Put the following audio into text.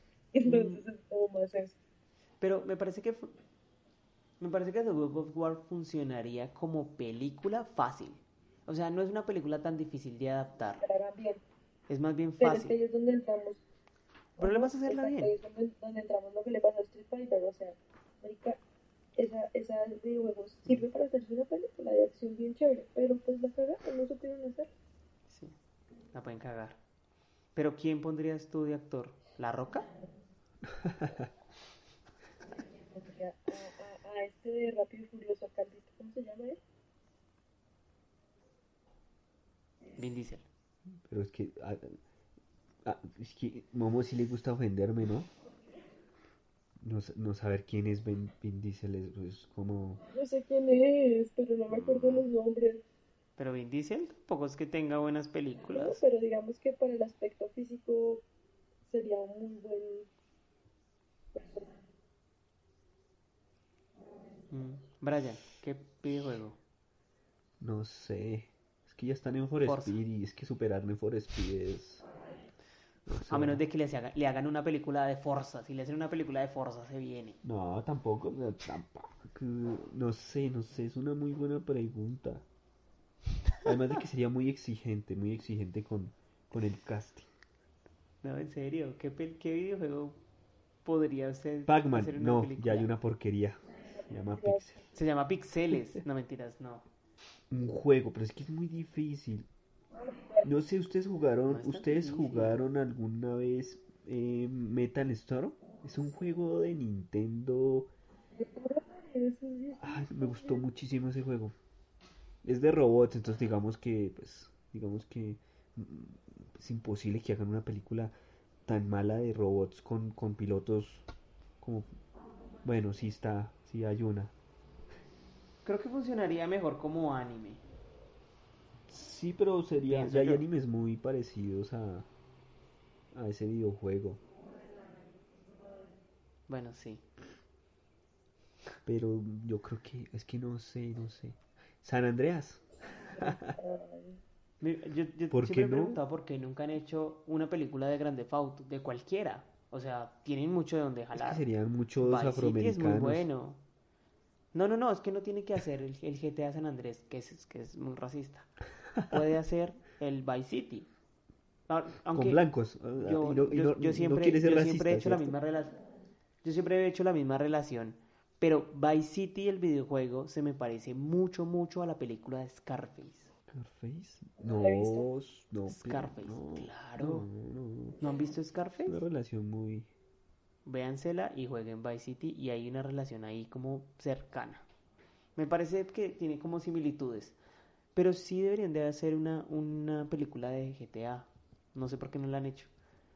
Entonces Mm. es como más eso. Pero me parece que fu- me parece que The Book of War funcionaría como película fácil. O sea, no es una película tan difícil de adaptar. Que la hagan bien. Es más bien Pero es que fácil. ahí es donde entramos. El problema es hacerla Exacto, bien. Ahí es donde, donde entramos lo que le pasó a Street Fighter, o sea, marica, esa, esa videojuegos sirve para hacerse una película de acción bien chévere, pero pues la cagaron, no supieron hacer. Sí, la pueden cagar. Pero ¿quién pondrías tú de actor? ¿La Roca? O sea, a, a, a este de Rápido y Furioso, a Caldito, ¿cómo se llama él? Vin Diesel. Pero es que, ah, ah, es que Momo sí le gusta ofenderme, ¿no? No, sa- no saber quién es Ben Vin Diesel es, es como... No sé quién es, pero no me acuerdo los nombres. Pero Vin Diesel tampoco es que tenga buenas No, películas. pero digamos que para el aspecto físico sería un muy buen. Mm. Brian, ¿qué videojuego? No sé. Es que ya están en For Forza. Speed y es que superar en For Speed es... no A sé. menos de que les haga- le hagan una película de Forza. Si le hacen una película de Forza, se viene. No, tampoco, no, tampoco. No sé, no sé, es una muy buena pregunta. Además de que sería muy exigente, muy exigente con, con el casting. No, en serio, ¿qué, pel- qué videojuego podría ser hacer Pac-Man, una no, ya película? hay una porquería. Se llama Pixel. Se llama Pixeles. No, mentiras, no. Un juego, pero es que es muy difícil. No sé, ¿ustedes No jugaron, es tan ustedes difícil. jugaron alguna vez eh, Metal Storm? Es un juego de Nintendo. pues, Eso es bien. Ay, me gustó muchísimo ese juego. Es de robots, entonces digamos que, pues, digamos que mm, es imposible que hagan una película tan mala de robots con, con pilotos como, bueno, sí está, sí hay una. Creo que funcionaría mejor como anime. Sí, pero sería, Pienso ya hay yo. animes muy parecidos a, a ese videojuego, Bueno, sí. pero yo creo que, es que no sé, no sé. San Andreas, Mi- Yo, yo ¿Por siempre qué me he no? preguntado por qué nunca han hecho una película de Grande Fauto, de cualquiera. O sea, tienen mucho de donde es que jalar. serían muchos Vice City es muy afroamericanos. bueno. No, no, no, es que no tiene que hacer el, el GTA San Andrés, que es, que es muy racista. Puede hacer el Vice City. Ahora, con Aunque blancos. ah, ah, yo, y no, y yo- no- yo no siempre, quiere ser yo siempre racista, he hecho la ¿cierto? misma relación. Yo siempre he hecho la misma relación. Pero Vice City, el videojuego, se me parece mucho, mucho a la película de Scarface. Scarface? ¿No la viste? No, s- no, pero Scarface, no, claro. no, no, no. ¿No han visto Es una Scarface? relación muy. Véansela y jueguen Vice City y hay una relación ahí como cercana. Me parece que tiene como similitudes. Pero sí deberían de hacer una, una película de GTA. No sé por qué no la han hecho.